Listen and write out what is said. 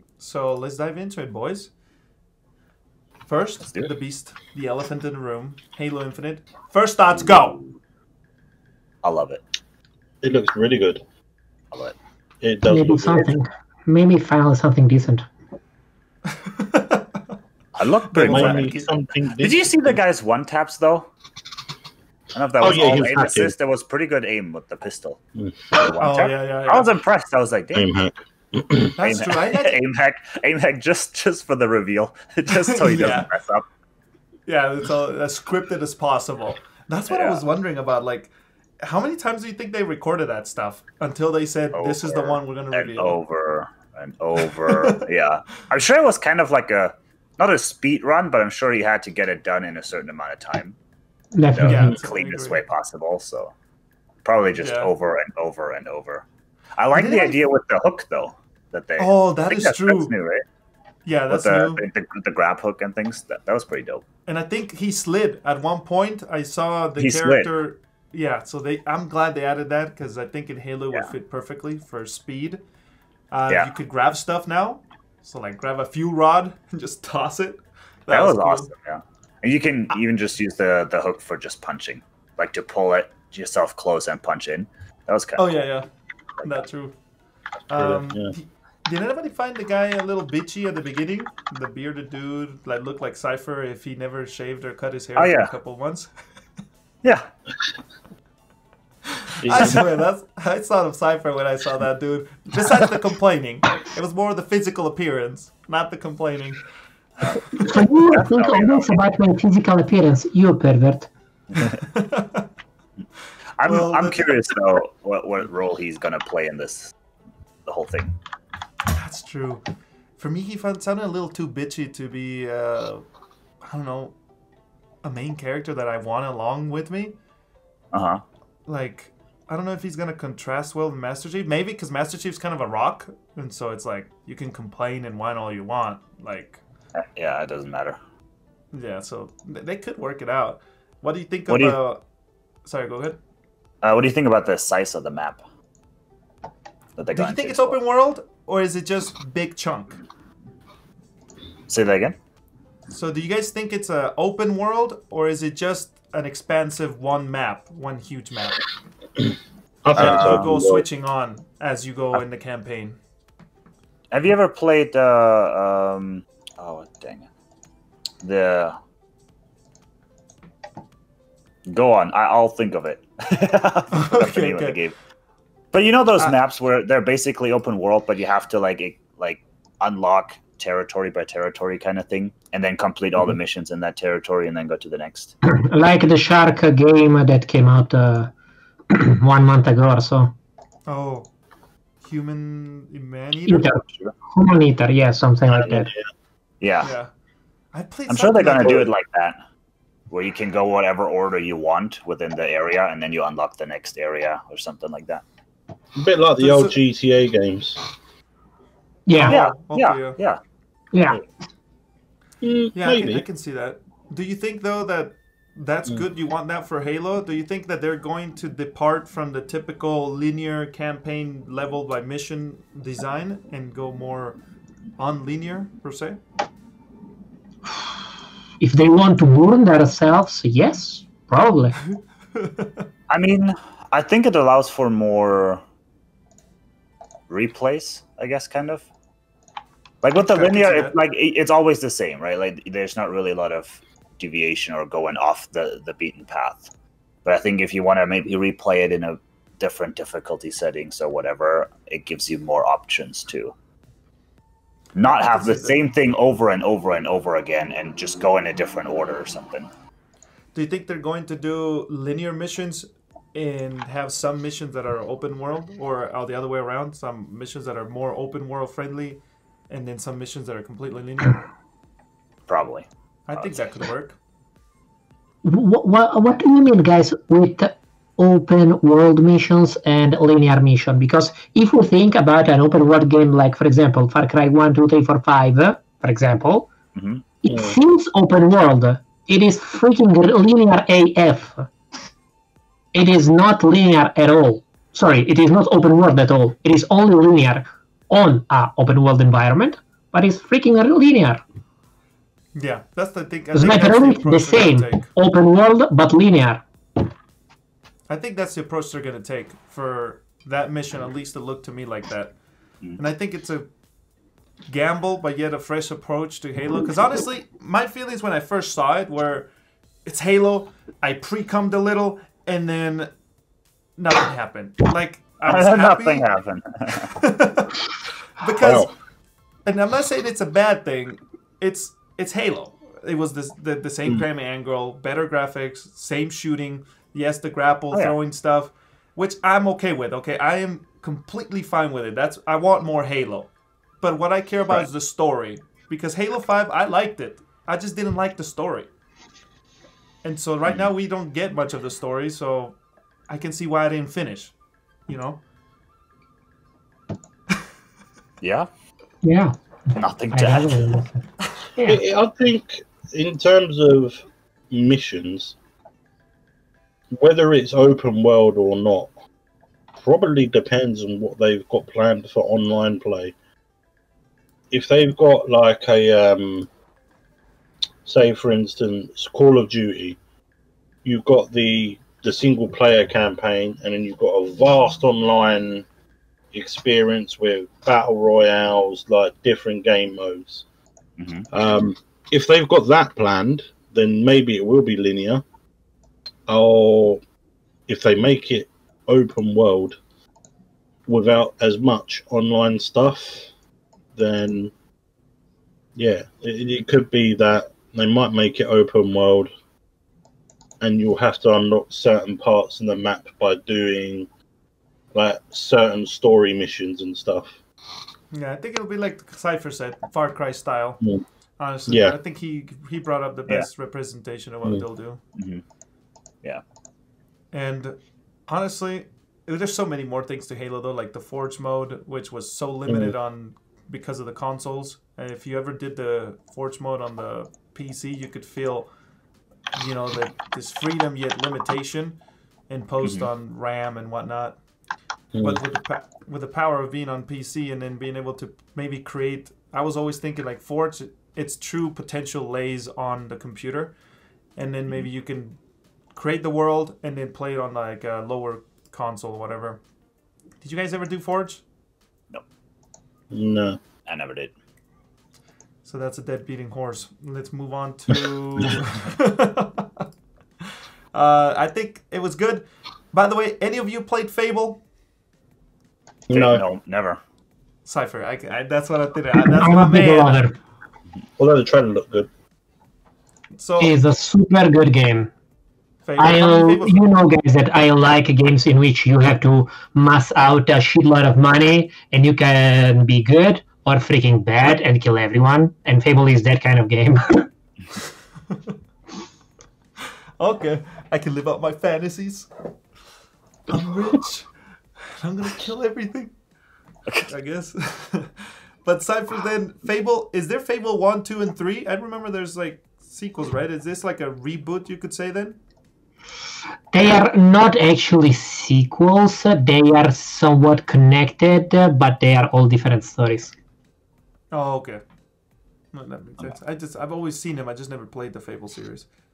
So let's dive into it, boys. First, it. the beast, the elephant in the room, Halo Infinite. First thoughts, go. I love it. It looks really good. I love it. It does Maybe look good. something. Maybe finally something decent. I look pretty Maybe something Did you see the guy's one taps though? I don't know if that Oh, was yeah, all he was aim assist. There was pretty good aim with the pistol. Mm. The one Oh yeah, yeah, yeah. I was impressed. I was like, damn. Aim hack. That's aim, true. I had, aim hack, aim hack, just just for the reveal, just so he doesn't Yeah. mess up. yeah, it's all as scripted as possible. That's what I was wondering about. Like, how many times do you think they recorded that stuff until they said this is the one we're gonna and reveal? over and over. yeah, I'm sure it was kind of like a not a speed run, but I'm sure he had to get it done in a certain amount of time, Definitely. Yeah. the cleanest way possible. So probably just Yeah. over and over and over. I like Did the I- idea with the hook though. That they Oh, I think is that's, true. That's new, right? Yeah, With that's the, new. the, the the grab hook and things. That, that was pretty dope. And I think he slid at one point. I saw the He slid. character. Yeah, so they. I'm glad they added that because I think in Halo would fit perfectly for speed. Uh, Yeah. You could grab stuff now, so like grab a fuel rod and just toss it. That, was, cool. awesome. Yeah, and you can even just use the the hook for just punching, like to pull it yourself close and punch in. That was kind of Oh of yeah, yeah, that's true. True, Um, yeah. d- Did anybody find the guy a little bitchy at the beginning? The bearded dude, like looked like Seifer if he never shaved or cut his hair Oh, for yeah. a couple months. yeah. I swear, that's I thought of Seifer when I saw that dude. Besides the complaining, it was more the physical appearance, not the complaining. So you think always about my physical appearance, you pervert. I'm Well, I'm curious though what what role he's gonna play in this, the whole thing. That's true. For me, he found, sounded a little too bitchy to be, uh, I don't know, a main character that I want along with me. Uh huh. Like, I don't know if he's gonna contrast well with Master Chief. Maybe because Master Chief's kind of a rock, and so it's like you can complain and whine all you want. Like, Yeah, it doesn't matter. yeah, so they could work it out. What do you think What do you- about? Sorry, go ahead. Uh, what do you think about the size of the map? That they Do you think it's open world or is it just big chunk? Say that again. So do you guys think it's a open world or is it just an expansive one map, one huge map? I think so. You go switching on as you go in the campaign. Have you ever played uh, um oh dang it. The Go on, I, I'll think of it. That's Okay, the okay. game. But you know those Uh, maps where they're basically open world, but you have to like like unlock territory by territory kind of thing, and then complete all the missions in that territory, and then go to the next. like the shark game that came out uh, one month ago or so. Oh, human man eater. Eater. Human eater, yeah, something like that. Yeah, Yeah, I played. I'm sure they're gonna like do it like that, where you can go whatever order you want within the area, and then you unlock the next area or something like that. A bit like the So- old so- GTA games. Yeah, Yeah, okay, yeah, yeah. yeah. yeah. Mm, Yeah, I can, maybe. I can see that. Do you think though that that's Mm. good? You want that for Halo? Do you think that they're going to depart from the typical linear campaign level by mission design and go more unlinear per se? If they want to burn themselves, yes, probably. I mean, I think it allows for more replays, I guess, kind of. Like with the Okay, I can linear, it's like it's always the same, right? Like there's not really a lot of deviation or going off the the beaten path. But I think if you want to maybe replay it in a different difficulty settings or whatever, it gives you more options to not have the same thing over and over and over again and just go in a different order or something. Do you think they're going to do linear missions and have some missions that are open world, or are the other way around? Some missions that are more open world friendly, and then some missions that are completely linear. Probably. I think that could work. What, what, what do you mean, guys, with open world missions and linear mission? Because if we think about an open world game like, for example, Far Cry 1, 2, 3, 4, 5, uh, for example, Mhm. it Yeah. seems open world. it is freaking linear AF. It is not linear at all. Sorry, it is not open world at all. It is only linear on a open world environment, but it's freaking linear. Yeah, that's the thing. I think that's Sniper the, same, open world but linear. I think that's the approach they're gonna take for that mission, at least to look to me like that. Mm. And I think it's a gamble, but yet a fresh approach to Halo. Because honestly, my feelings when I first saw it were, it's Halo. I pre-cummed a little, and then nothing happened. Like I was happy Nothing happened. because, Wow. and I'm not saying it's a bad thing. It's it's Halo. It was this, the the same Mm. camera angle, better graphics, same shooting. Yes, the grapple, Oh, yeah. throwing stuff, which I'm okay with. Okay, I am completely fine with it. That's I want more Halo, but what I care about Right. is the story. Because Halo Five, I liked it. I just didn't like the story. And so right now we don't get much of the story, so I can see why I didn't finish. You know. yeah, Yeah. nothing to add. Yeah. I I think in terms of missions, whether it's open world or not, probably depends on what they've got planned for online play. If they've got like a, um, say for instance, Call of Duty, you've got the the single player campaign, and then you've got a vast online experience with battle royales, like different game modes. Mhm. Um, if they've got that planned, then maybe it will be linear. Or if they make it open world without as much online stuff, then yeah, it, it could be that they might make it open world and you'll have to unlock certain parts in the map by doing like certain story missions and stuff. Yeah, I think it'll be like Seifer said, Far Cry style. Mm. Honestly, Yeah. I think he he brought up the Yeah. best representation of what Mm. they'll do. Mhm. Yeah. And honestly, there's so many more things to Halo though, like the Forge mode, which was so limited on because of the consoles. And if you ever did the Forge mode on the PC, you could feel, you know, that this freedom yet limitation imposed on RAM and whatnot. But with the, with the power of being on PC and then being able to maybe create, I was always thinking like Forge, its true potential lays on the computer, and then maybe you can create the world and then play it on like a lower console or whatever. Did you guys ever do Forge? Nope. No. I never did. So that's a dead beating horse. Let's move on to. uh, I think it was good. By the way, any of you played Fable? No. no, never. Seifer. I, I, that's what I did. I, that's I'm my a big man. Although the trailer looked good. So It's a super good game. I, how many Fables- you know, guys, that I like games in which you have to mass out a shitload of money and you can be good or freaking bad and kill everyone. And Fable is that kind of game. Okay, I can live out my fantasies. I'm rich. I'm gonna kill everything. I guess. but aside Seifer then Fable is there Fable one, two, and three? I remember there's like sequels, right? Is this like a reboot? You could say then. they are not actually sequels. They are somewhat connected, but they are all different stories. Oh, okay. No, that makes sense. I just I've always seen him. I just never played the Fable series.